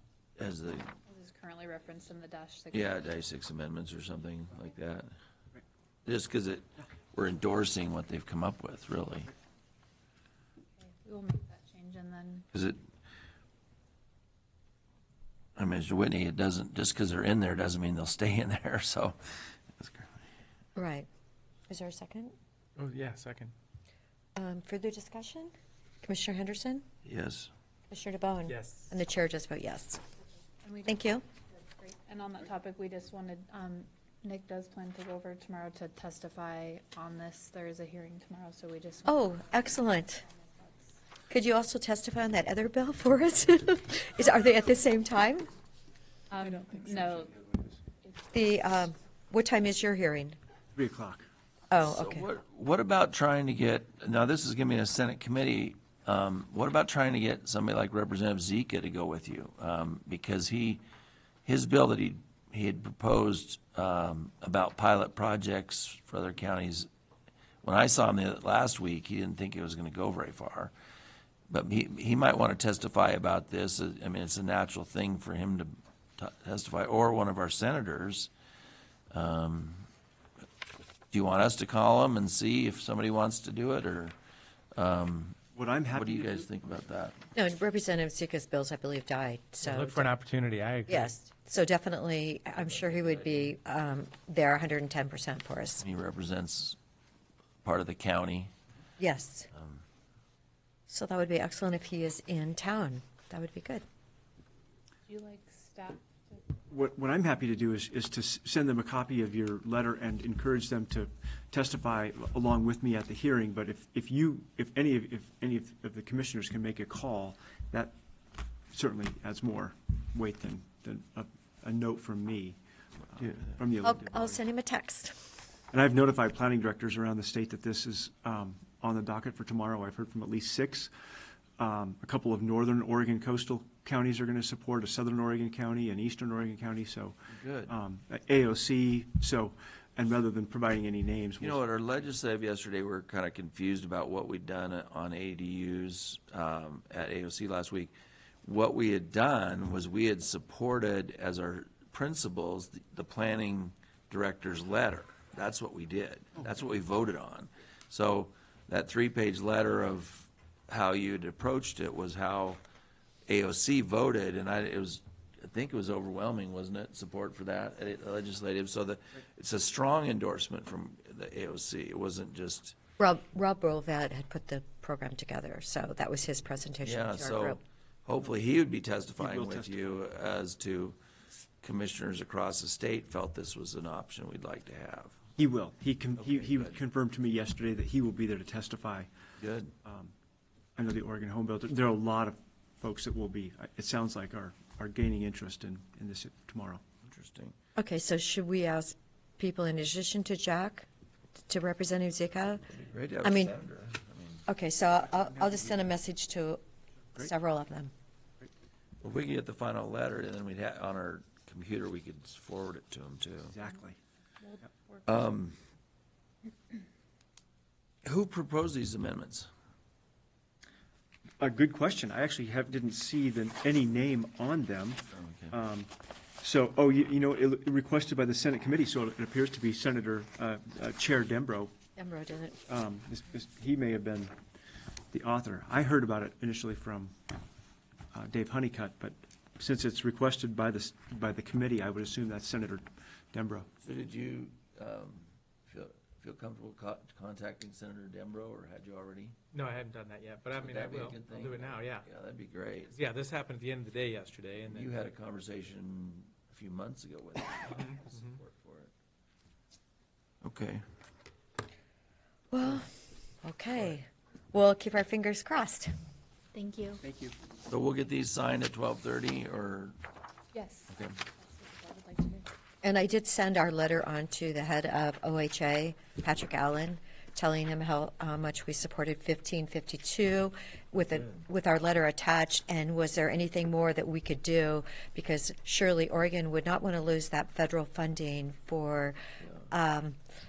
as the, This is currently referenced in the dash six. yeah, day six amendments or something like that. Just because it, we're endorsing what they've come up with, really. We will make that change and then, Because it, I mean, Mr. Whitney, it doesn't, just because they're in there doesn't mean they'll stay in there, so. Right. Is there a second? Oh, yeah, second. Um, Further discussion? Commissioner Henderson? Yes, Commissioner DeBonne? Yes. And the chair just vote yes. and we just. Thank you. And on that topic, we just wanted, um, Nick does plan to go over tomorrow to testify on this. There is a hearing tomorrow, so we just. want- Oh, excellent. Could you also testify on that other bill for us? Is, are they at the same time? Um, No, The, um, what time is your hearing? Three o'clock. Oh, So okay. What, what about trying to get, now this is gonna be in a Senate committee, um, what about trying to get somebody like Representative Zika to go with you? Um, because he, his bill that he, he had proposed, um, about pilot projects for other counties, when I saw him the, last week, he didn't think it was gonna go very far. But he, he might wanna testify about this, uh, I mean, it's a natural thing for him to t- testify, or one of our senators. Do you want us to call them and see if somebody wants to do it, or What I'm happy. what do you to guys think about that? No, Representative Sika's bills, I believe, died, so. Look for an opportunity, I agree. Yes, so definitely, I- I'm sure he would be um, there 110% for us. He represents part of the county. Yes. Um, So that would be excellent if he is in town. That would be good. do you like staff? to- What, what I'm happy to do is, is to s- send them a copy of your letter and encourage them to testify along with me at the hearing. But if, if you, if any of, if any of of the commissioners can make a call, that certainly adds more weight than, than a, a note from me, uh, from the I'll, elected I'll body. send him a text. And I've notified planning directors around the state that this is um, on the docket for tomorrow. I've heard from at least six. Um, A couple of northern Oregon coastal counties are going to support, a southern Oregon county, and eastern Oregon county, so. Good. um, AOC, so, and rather than providing any names. You know, at our legislative yesterday, we were kind of confused about what we'd done on ADUs um, at AOC last week. What we had done was we had supported as our principles, the- the planning director's letter. That's what we did. That's what we voted on. So that three-page letter of how you'd approached it was how AOC voted, and I, it was, I think it was overwhelming, wasn't it, support for that eh, legislative? So the, it's a strong endorsement from the AOC. It wasn't just, Rob, Rob Rolvat had put the program together, so that was his presentation yeah, to our so group. hopefully he would be He testifying will with you as to commissioners across the state felt this was an option we'd like to have. He will. He con- he Okay, he good. confirmed to me yesterday that he will be there to testify Good. Uh, under the Oregon Home Bill. There are a lot of folks that will be, it sounds like, are, are gaining interest in, in this tomorrow. Interesting. Okay, so should we ask people in addition to Jack, to Representative Zika? Great to have I a mean- senator. I mean, Okay, so I'll, I'll just send a message to several of them. If we could get the final letter, and then we'd have, on our computer, we could forward it to him too. Exactly. Um, Who proposed these amendments? A good question. I actually have, didn't see the, any name on them. Okay. So, oh, you, you know, it requested by the Senate committee, so it appears to be Senator, uh, uh, Chair Dembro. Emro didn't. Um, is- is- he may have been the author. I heard about it initially from, uh, Dave Honeycutt, but since it's requested by the, s- by the committee, I would assume that's Senator Dembro. So did you um, feel feel comfortable co- contacting Senator Dembro, or had you already? No, I haven't done that yet, but I Would mean, I that be a will, good I'll thing? do it now, yeah. Yeah, that'd be great. Yeah, this happened at the end of the day yesterday, and You then, had a conversation a few months ago with him. about support for it. Okay. Well, okay. We'll keep our fingers crossed. Thank you. Thank you. So we'll get these signed at 12:30, or, Yes. okay, I would like to do. And I did send our letter on to the head of OHA, Patrick Allen, telling him how uh, much we supported 1552 with, a, with our letter attached, and was there anything more that we could do? Because surely Oregon would not want to lose that federal funding for, um,